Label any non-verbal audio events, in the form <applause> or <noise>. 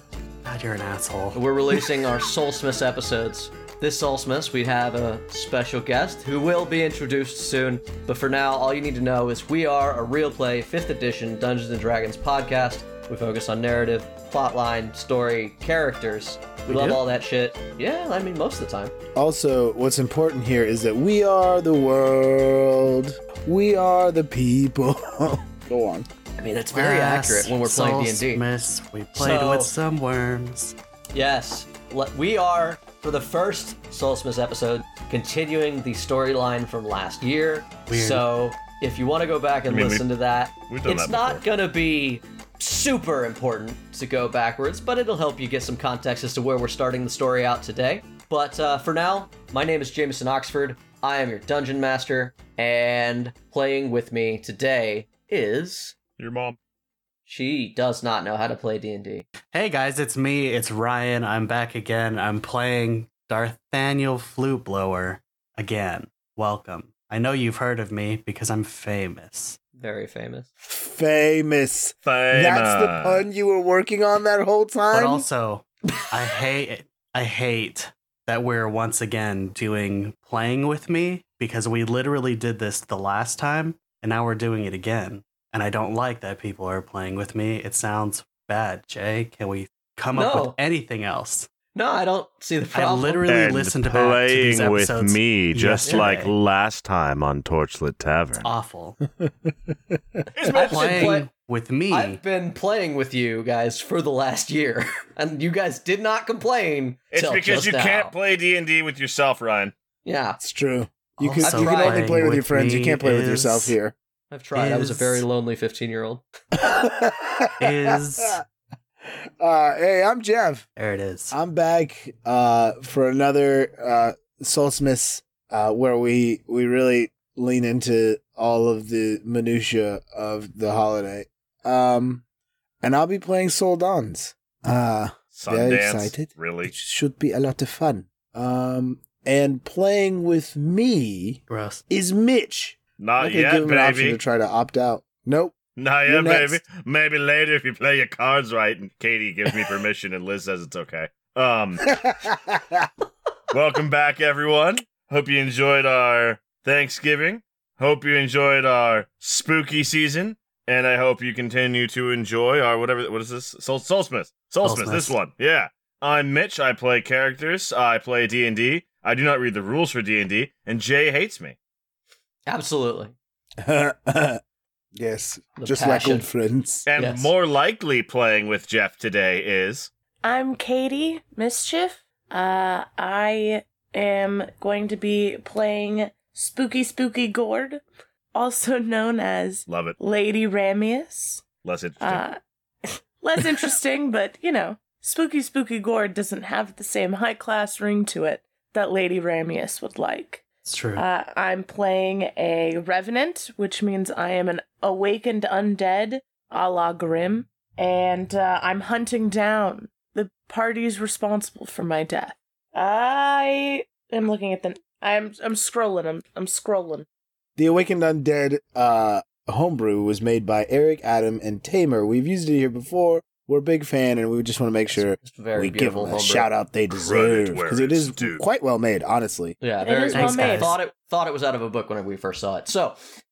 God, you're an asshole. We're releasing our Soulsmas episodes. This Soulsmas, we have a special guest who will be introduced soon. But for now, all you need to know is we are a real play 5th edition Dungeons and Dragons podcast. We focus on narrative, plotline, story, characters. We, love do? all that shit. Yeah, I mean, most of the time. Also, what's important here is that we are the world. We are the people. <laughs> Go on. I mean, it's very Last accurate when we're playing D&D. Solstice, we played So- with some worms. Yes, Le- we are for the first Soulsmith episode continuing the storyline from last year. Weird. So if you want to go back and I mean, we- listen to that, we've done it's that not before. gonna be super important to go backwards, but it'll help you get some context as to where we're starting the story out today. But uh, for now, my name is Jameson Oxford. I am your dungeon master, and playing with me today is Your mom. she does not know how to play D and D. Hey guys, it's me. It's Ryan. I'm back again. I'm playing Darthaniel Flute Blower again. Welcome. I know you've heard of me because I'm famous. Very famous. Famous. That's the pun you were working on that whole time. But also, <laughs> I hate I hate that we're once again doing playing with me because we literally did this the last time and now we're doing it again. And I don't like that people are playing with me. It sounds bad, Jay. Can we come up No. with anything else? No, I don't see the I problem. literally and listened back playing to these with episodes. me just yesterday. like last time on Torchlit Tavern. It's awful. I've been, playing play- with me. I've been playing with you guys for the last year, <laughs> and you guys did not complain. It's till because just you now. can't play D&D with yourself, Ryan. Yeah, it's true. You can, Also you can only playing play with, with your friends. You me can't play with is- yourself here. <laughs> I've tried. I was a Is- very lonely fifteen-year-old. Is- Uh, hey, I'm Jeff. There it is. I'm back uh, for another uh, Soulsmith uh, where we we really lean into all of the minutia of the holiday. Um, and I'll be playing Soldans. Uh, Sundance. excited. Really? it should be a lot of fun. Um, and playing with me Gross. is Mitch. Not I could give yet, him an option Oh, baby. to try to opt out. Nope. <laughs> Not yet, You're baby. next. Maybe later if you play your cards right and Katie gives me permission and Liz says it's okay. Um, welcome back, everyone. Hope you enjoyed our Thanksgiving. Hope you enjoyed our spooky season. And I hope you continue to enjoy our whatever. What is this? Soul, Soulsmith. Soulsmith. Soulsmith. This one. Yeah. I'm Mitch. I play characters. I play D and D. I do not read the rules for D and D. And Jay hates me. Absolutely. yes, The just like passion. old friends. And Yes. more likely playing with Jeff today is I'm Katie Mischief. Uh, I am going to be playing Spooky Spooky Gourd, also known as love it. Lady Ramius. Less interesting. Uh, <laughs> less interesting, <laughs> but you know, Spooky Spooky Gourd doesn't have the same high class ring to it that Lady Ramius would like. It's true. Uh, I'm playing a revenant, which means I am an awakened undead, a la Grimm, and uh, I'm hunting down the parties responsible for my death. I am looking at the. I'm I'm scrolling. I'm I'm scrolling. The Awakened Undead uh, homebrew was made by Eric, Adam, and Tamer. We've used it here before. We're a big fan, and we just want to make sure It's very we give beautiful them a homebrew. shout out they deserve where because it it's is due. quite well made, honestly. Yeah, It very is well nice. made. Thought it thought it was out of a book when we first saw it. So